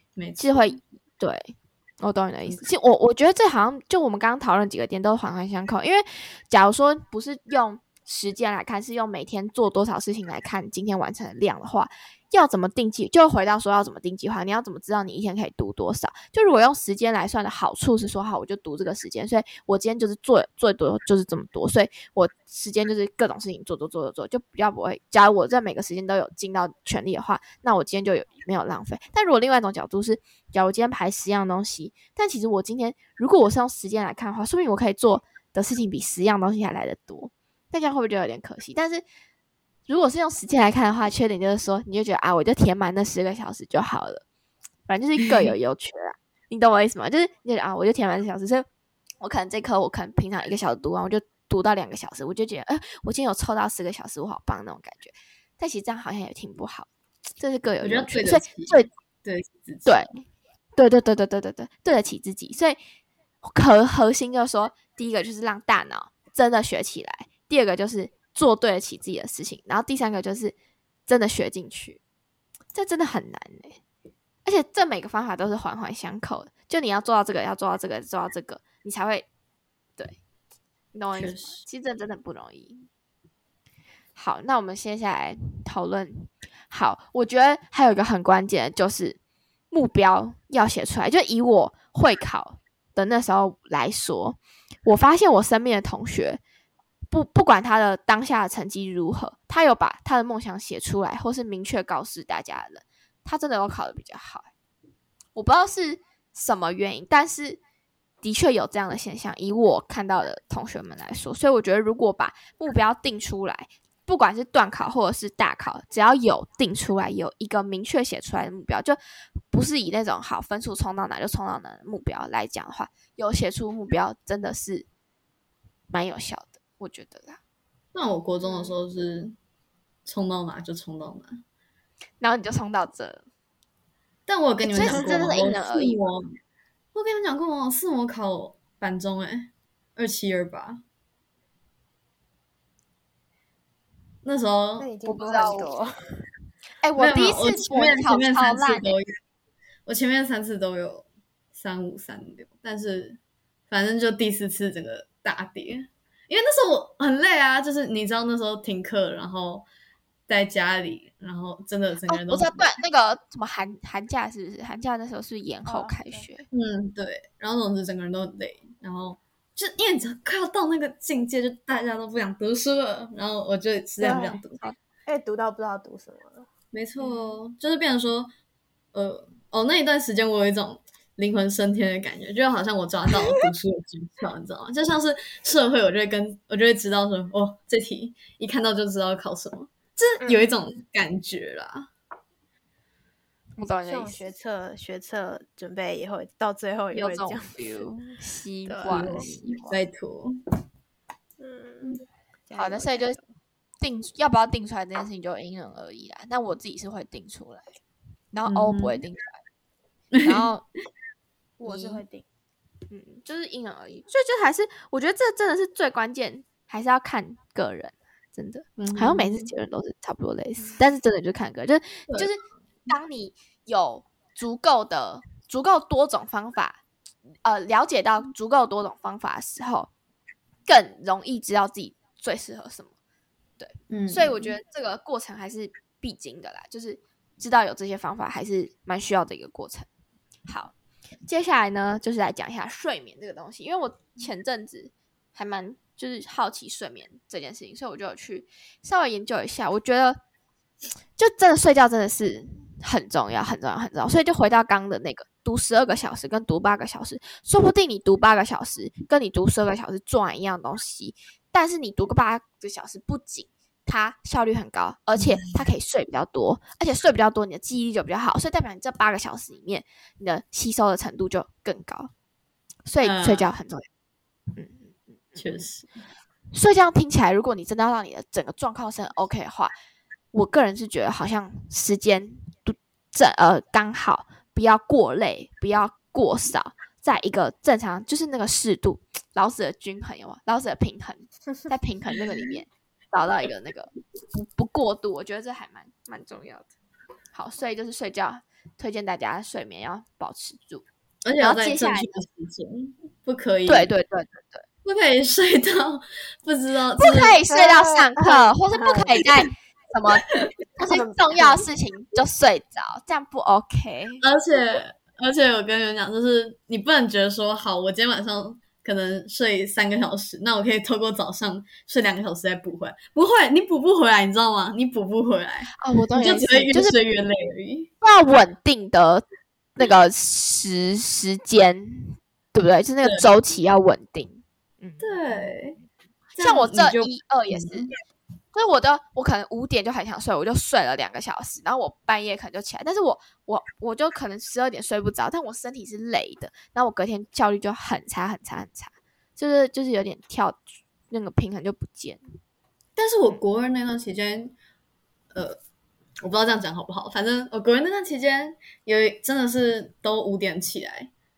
没机会，对我懂你的意思。其实我我觉得这好像就我们刚刚讨论几个点都环环相扣，因为假如说不是用。时间来看，是用每天做多少事情来看今天完成的量的话，要怎么定计？就回到说要怎么定计划？你要怎么知道你一天可以读多少？就如果用时间来算的好处是说，好，我就读这个时间，所以我今天就是做最多就是这么多，所以我时间就是各种事情做做做做做，就比较不会。假如我在每个时间都有尽到全力的话，那我今天就有没有浪费。但如果另外一种角度是，假如我今天排十样东西，但其实我今天如果我是用时间来看的话，说明我可以做的事情比十样东西还来得多。大家会不会觉得有点可惜？但是如果是用时间来看的话，缺点就是说，你就觉得啊，我就填满那十个小时就好了。反正就是各有 优缺啊，你懂我意思吗？就是你啊，我就填满这小时，所以我可能这科我可能平常一个小时读完，我就读到两个小时，我就觉得，哎，我今天有凑到十个小时，我好棒那种感觉。但其实这样好像也挺不好，这是各有优缺。所以，所以对对对对对对对对对对得起自己。所以核核心就是说，第一个就是让大脑真的学起来。第二个就是做对得起自己的事情，然后第三个就是真的学进去，这真的很难哎、而且这每个方法都是环环相扣的，就你要做到这个，要做到这个，做到这个，你才会对，你懂我意思吗？其实这真的不容易。好，那我们接下来讨论。好，我觉得还有一个很关键的就是目标要写出来。就以我会考的那时候来说，我发现我身边的同学，不不管他的当下的成绩如何，他有把他的梦想写出来，或是明确告诉大家的人，他真的都考的比较好。我不知道是什么原因，但是的确有这样的现象。以我看到的同学们来说，所以我觉得如果把目标定出来，不管是段考或者是大考，只要有定出来，有一个明确写出来的目标，就不是以那种好分数冲到哪就冲到哪的目标来讲的话，有写出目标真的是蛮有效的，我觉得啦。那我国中的时候是冲到哪就冲到哪，然后你就冲到这，但我有跟你们讲过吗？是真的是因人而异我四模我跟你们讲过吗？我四模考板中哎、二七二八，那时候我不知道我很多。哎、没有第一没有我次前面三次都有，我前面三次都有三五三六，但是反正就第四次整个大跌，因为那时候我很累啊，就是你知道那时候停课，然后在家里，然后真的整个人哦，都很我知道对那个什么寒寒假是不是？寒假那时候是延后开学，嗯对，然后总之整个人都很累，然后就因为你知道快要到那个境界，就大家都不想读书了，然后我就实在不想读，哎，读到不知道读什么了。没错哦，就是变成说，呃，哦，那一段时间我有一种灵魂升天的感觉，就好像我抓到了读书的诀窍，你知道吗？就像是社会，我就会跟我就会知道说，哦，这题一看到就知道考什么，这有一种感觉啦。我懂你这种的意思。学测学测准备以后到最后也会这样。feel，希对望。拜托，嗯，好的，所以就定要不要定出来这件事情就因人而异啦。但我自己是会定出来，然后 O 不会嗯定出来，然后我是会定。嗯，就是因人而异。所以就还是我觉得这真的是最关键，还是要看个人，真的。嗯好像每次结论都是差不多类似，但是真的就看个人，就是就是当你有足够的、足够多种方法，呃，了解到足够多种方法的时候，更容易知道自己最适合什么。对嗯，所以我觉得这个过程还是必经的啦，就是知道有这些方法还是蛮需要的一个过程。好，接下来呢，就是来讲一下睡眠这个东西，因为我前阵子还蛮就是好奇睡眠这件事情，所以我就有去稍微研究一下。我觉得就真的睡觉真的是很重要，很重要，很重要。所以就回到刚刚的那个读十二个小时跟读八个小时，说不定你读八个小时跟你读十二个小时做完一样东西，但是你读个八个小时，不仅它效率很高，而且它可以睡比较多，而且睡比较多，你的记忆力就比较好，所以代表你这八个小时里面，你的吸收的程度就更高。所以睡觉很重要。嗯，确实，所以这样听起来，如果你真的要让你的整个状况是很 OK 的话，我个人是觉得好像时间都正呃刚好，不要过累，不要过少，在一个正常就是那个适度，老子的均衡有吗？老子的平衡，在平衡这个里面找到一个那个不不过度，我觉得这还蛮蛮重要的。好，所以就是睡觉，推荐大家睡眠要保持住。而且要在接下来正确的时间，不可以，对对对对对。不可以睡到不知道，不可以睡到上课，或是不可以在什么 那些重要的事情就睡着，这样不 OK。而且而且我跟你们讲，就是你不能觉得说，好，我今天晚上可能睡三个小时，那我可以透过早上睡两个小时再补回来。不会，你补不回来，你知道吗？你补不回来，啊，我懂就只会越就是睡越累而已。要稳定的那个时时间，对不对？就是那个周期要稳定。嗯，对，像我这一二也是，所以我的我可能五点就很想睡，我就睡了两个小时，然后我半夜可能就起来，但是我我我就可能十二点睡不着，但我身体是累的，然后我隔天效率就很差很差很差，就是就是有点跳那个平衡就不见。但是我国二那段期间，呃，我不知道这样讲好不好，反正我国二那段期间有真的是都五点起来，